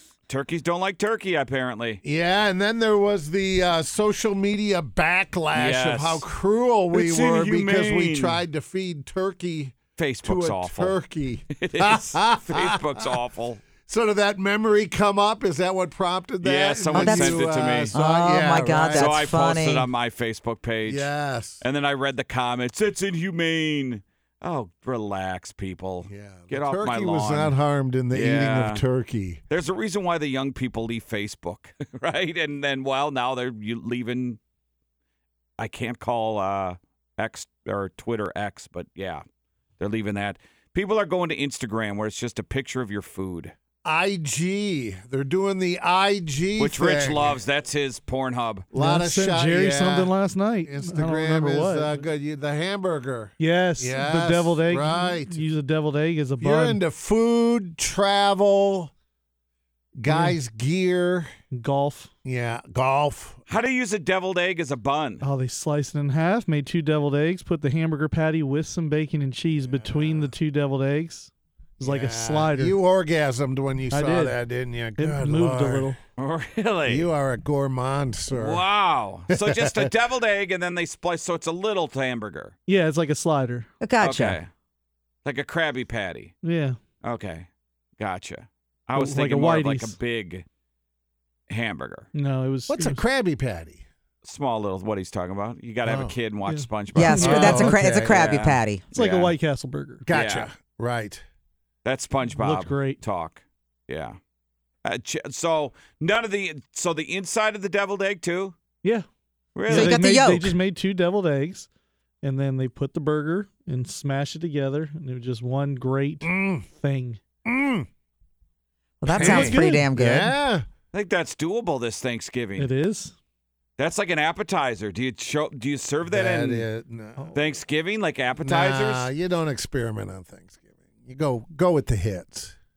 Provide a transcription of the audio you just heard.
Turkeys don't like turkey, apparently. Yeah, and then there was the uh, social media backlash Yes. of how cruel we It's were because we tried to feed turkey Facebook's to a awful. turkey. It is. Facebook's awful. So did that memory come up? Is that what prompted that? Yeah, someone When sent you, it to uh, me. saw- Oh, yeah, my God, right. that's so I posted funny. on my Facebook page. yes. And then I read the comments. It's inhumane. Oh, relax, people. Yeah, Get off the off turkey was not harmed in the eating of turkey. There's a reason why the young people leave Facebook, right? And then, well, now they're leaving. I can't call uh, X or Twitter X, but yeah, they're leaving that. People are going to Instagram where it's just a picture of your food, IG. They're doing the IG, which Rich loves. That's his Pornhub. A lot I of sent shot. Jerry yeah. something last night. Instagram remember is uh, good. You, the hamburger. Yes, Yes, the deviled egg. right. Use a deviled egg as a If you're into food, travel, guys' gear, Golf. yeah, golf. How do you use a deviled egg as a bun? Oh, they sliced it in half, made two deviled eggs, put the hamburger patty with some bacon and cheese between the two deviled eggs. It was like Yeah, a slider. You orgasmed when you I saw did. that, didn't you? it moved Lord. a little. Really? You are a gourmand, sir. Wow. So just a deviled egg, and then they splice. So it's a little hamburger. Yeah, it's like a slider. Gotcha. Okay. Like a Krabby Patty. Yeah. Okay. Gotcha. I was like thinking a more of like a big hamburger. No, it was. What's it a was- Krabby Patty? Small little what he's talking about. You got to have Oh. a kid and watch Yeah. SpongeBob. Yes, Oh, that's a cra- it's a Krabby yeah. Patty. It's like Yeah. a White Castle burger. Gotcha. Yeah. Right. That's SpongeBob. Looked great. Talk. Yeah. Uh, ch- so none of the so the inside of the deviled egg too. Yeah. Really? So you they got the made, They just made two deviled eggs, and then they put the burger and smash it together, and it was just one great Mm. thing. Mm. Well, that Hey. sounds pretty Good. damn good. Yeah. I think that's doable this Thanksgiving. It is. That's like an appetizer. Do you show? Do you serve that, That in is- no. Thanksgiving like appetizers? Nah, you don't experiment on Thanksgiving. You go go with the hits.